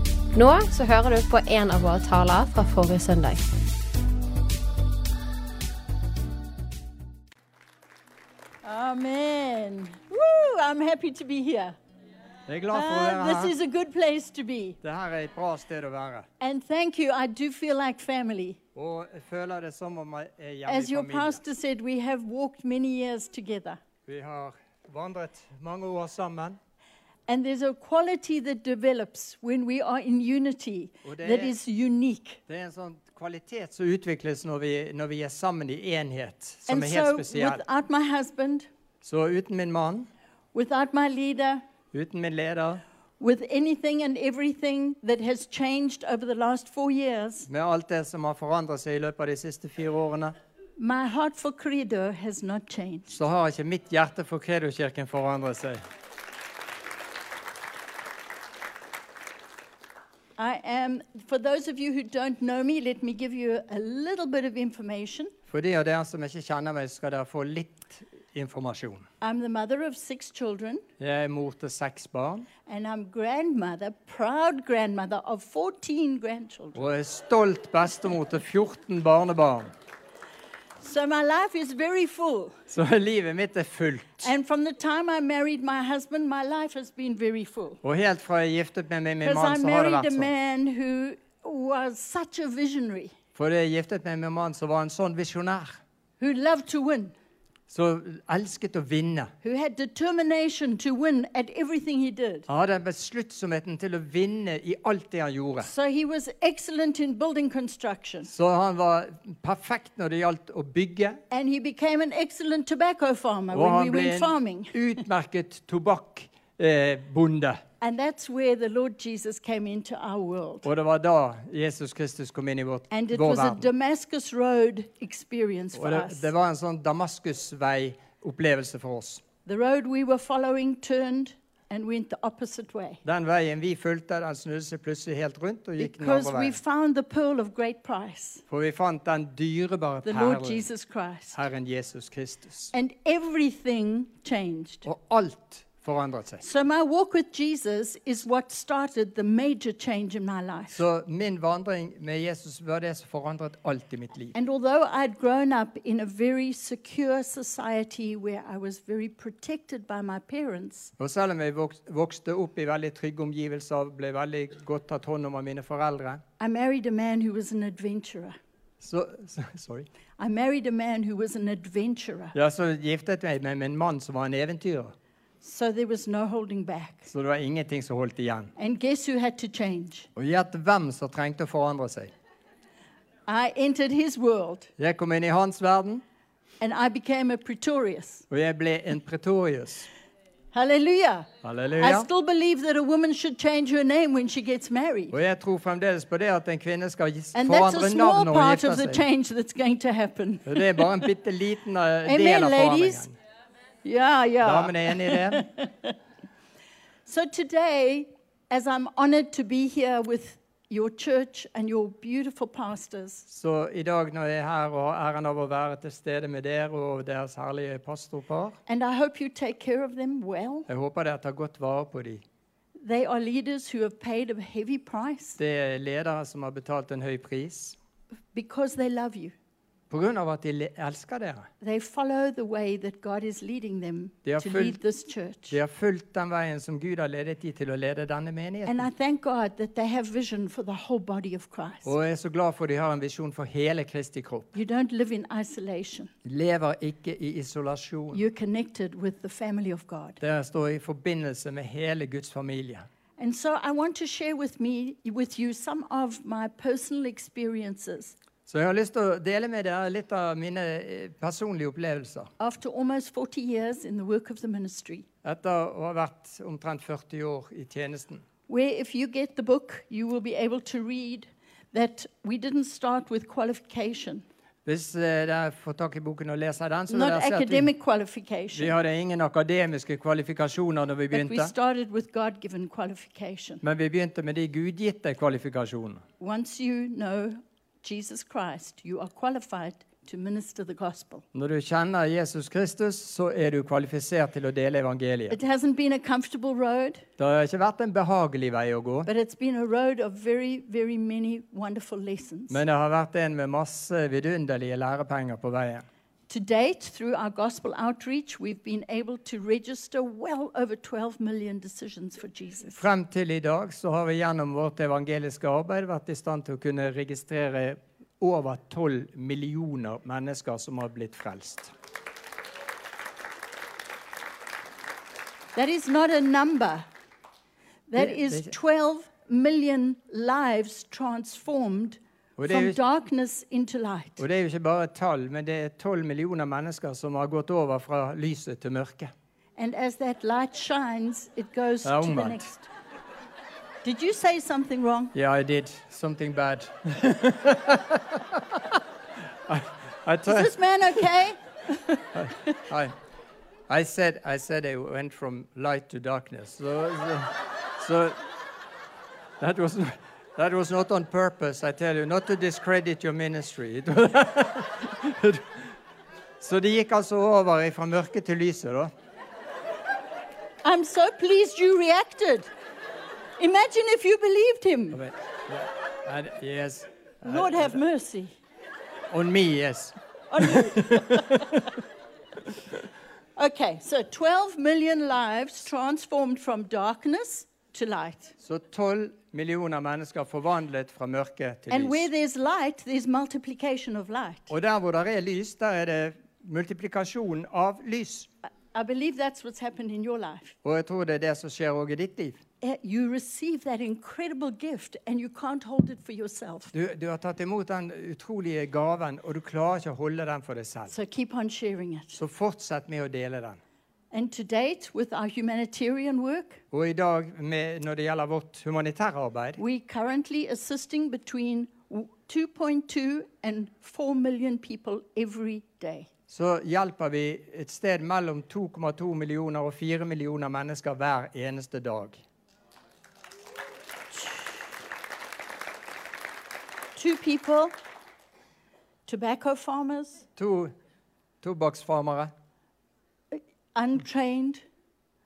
Nå så hører du på en av våre taler fra forrige søndag. Amen. Woo, I'm happy to be here. Jeg er glad for å Uh, være this is a good place to be. Dette er et bra sted å være. And thank you. I do feel like family. Og jeg føler det som om jeg er hjemme As your pastor said, we have walked many years together. Vi har vandret mange år sammen. And there's a quality that develops when we are in unity er, that is unique. Det er en sånn kvalitet som utvikles når vi, når vi er sammen i enhet, som And er helt so, spesiell. without my husband, Så uten min mann, without my leader, uten min leder, with anything and everything that has changed over the last four years, med alt det som har forandret seg i løpet av de siste fire årene, my heart for Credo has not changed. så har ikke mitt hjerte for Kredokirken forandret seg. I am, for those of you who don't know me, let me give you a little bit of information. For de av dere som ikke kjenner meg, skal dere få litt informasjon. I'm the mother of six children, Jeg er mor til seks barn and I'm grandmother, proud grandmother of 14 grandchildren. og er stolt bestemor til 14 barnebarn. So my life is very full. Så livet mitt er fullt. And from the time I married my husband, my life has been very full. Og helt fra jeg giftet meg med min Because I mann, så har det married vært a sånn. man who was such a visionary, Fordi jeg giftet meg med min mann så var en sånn visjonær. who loved to win, Som elsket å vinne. who had determination to win at everything he did. Han hadde besluttsomheten til å vinne i alt det han gjorde. So he was excellent in building construction. Så han var perfekt når det gjaldt å bygge. And he became an excellent tobacco farmer Og han ble went en utmerket tobakkbonde. And that's where the Lord Jesus came into our world. Og det var da Jesus Kristus kom inn i vårt, And it vår was a verden. Damascus Road experience Og for det, us. det var en sånn Damaskusvei-opplevelse for oss. The road we were following turned and went the opposite way. Den veien vi fulgte, den snudde seg plutselig helt rundt og gikk den Because andre we veien. found the pearl of great price, For vi fant den dyrebare the Lord perlen, Jesus Christ. Herren Jesus Kristus. And everything changed. Og alt forandret seg. So my walk with Jesus is what started the major change in my life. Så min vandring med Jesus var det som forandret alt i mitt liv. And although I'd grown up in a very secure society where I was very protected by my parents, Og selv om jeg vok vokste opp i veldig trygge omgivelser, ble veldig godt tatt hånd om av mine foreldre, I married a man who was an adventurer. så, så, sorry. I married a man who was an adventurer. Ja, så giftet jeg meg med en mann som var en eventyrer. So there was no holding back. Så det var ingenting som holdt igjen. And guess who had to change? Og gjett hvem som trengte å forandre seg. I entered his world Jeg kom inn i hans verden, and I became a Pretorius. og jeg ble en pretorius. Hallelujah. I Halleluja. still believe that a woman should change her name when she gets married. Og jeg tror fremdeles på det at en kvinne skal gis- And that's a forandre small navn når part of the seg. change that's going to happen. Det er bare en bitte liten eh, del av ladies. forandringen. Yeah, yeah. Damene er enig i det? So today, as I'm honored to be here with your church and your beautiful pastors, Så i dag når jeg er her og æren av å være til stede med dere og deres herlige pastorpar, and I hope you take care of them well. jeg håper dere tar godt vare på dem. They are leaders who have paid a heavy price Det er ledere som har betalt en høy pris because they love you. På grunn av at de elsker dere. They follow the way that God is leading them They are to full- lead this church. De har fulgt den veien som Gud har ledet dem til å lede denne And menigheten. I thank God that they have vision for the whole body of Christ. Og jeg er så glad for at de har en visjon for hele Kristi kropp. You don't live in isolation. De lever ikke i isolasjon. You're connected with the family of God. Dere står i forbindelse med hele Guds familie. And so I want to share with me with you some of my personal experiences Så jeg har lyst til å dele med dere litt av mine eh, personlige opplevelser. after almost 40 years in the work of the ministry. Etter å ha vært omtrent 40 år i tjenesten. Where if you get the book, you will be able to read that we didn't start with qualification, Hvis eh, dere får tak i boken og leser den, så vil dere se at vi, vi hadde ingen akademiske kvalifikasjoner når vi begynte. Men vi begynte med de gudgitte kvalifikasjonene. Once you know Jesus Christ, you are qualified to minister the gospel. Når du kjenner Jesus Kristus, så er du kvalifisert til å dele evangeliet. It hasn't been a comfortable road, Det har ikke vært en behagelig vei å gå, but it's been a road of very, very many wonderful lessons. men det har vært en med masse vidunderlige lærepenger på veien. To date, through our gospel outreach, we've been able to register well over 12 million decisions for Jesus. Frem til i dag så har vi gjennom vårt evangeliske arbeid vært i stand til å kunne registrere over 12 millioner mennesker som har blitt frelst. That is not a number. That is they- 12 million lives transformed from darkness into light. Og det er jo ikke bare et tall, men det er 12 millioner mennesker som har gått over fra lyset til mørket. And as that light shines, it goes to the next. Did you say something wrong? Yeah, I did something bad. I, I, Is this man okay? I, I said I said I went from light to darkness. So, so, so that was that was not on purpose. I tell you, not to discredit your ministry. Så det gikk altså over fra mørket til lyset, da. I'm so pleased you reacted. Imagine if you believed him. But, yeah, and yes, Lord have mercy. on me, yes. Okay, so 12 million lives transformed from darkness to light. Så 12 millioner mennesker forvandlet fra mørke til And where lys. there's light, there's multiplication of light. Og der hvor det er lys, der er det multiplikasjon av lys. I- believe that's what's happened in your life. Og jeg tror det er det som skjer også i ditt liv. Eh, You receive that incredible gift and you can't hold it for yourself. Du, du har tatt imot den utrolige gaven, og du klarer ikke å holde den for deg selv. So keep on sharing it. Så fortsett med å dele den. And to date, with our humanitarian work, Og i dag, med, når det gjelder vårt humanitære arbeid, we're currently assisting between 2.2 and 4 million people every day. så hjelper vi et sted mellom 2,2 millioner og 4 millioner mennesker hver eneste dag. Two people, tobacco farmers, To tobakksfarmere untrained,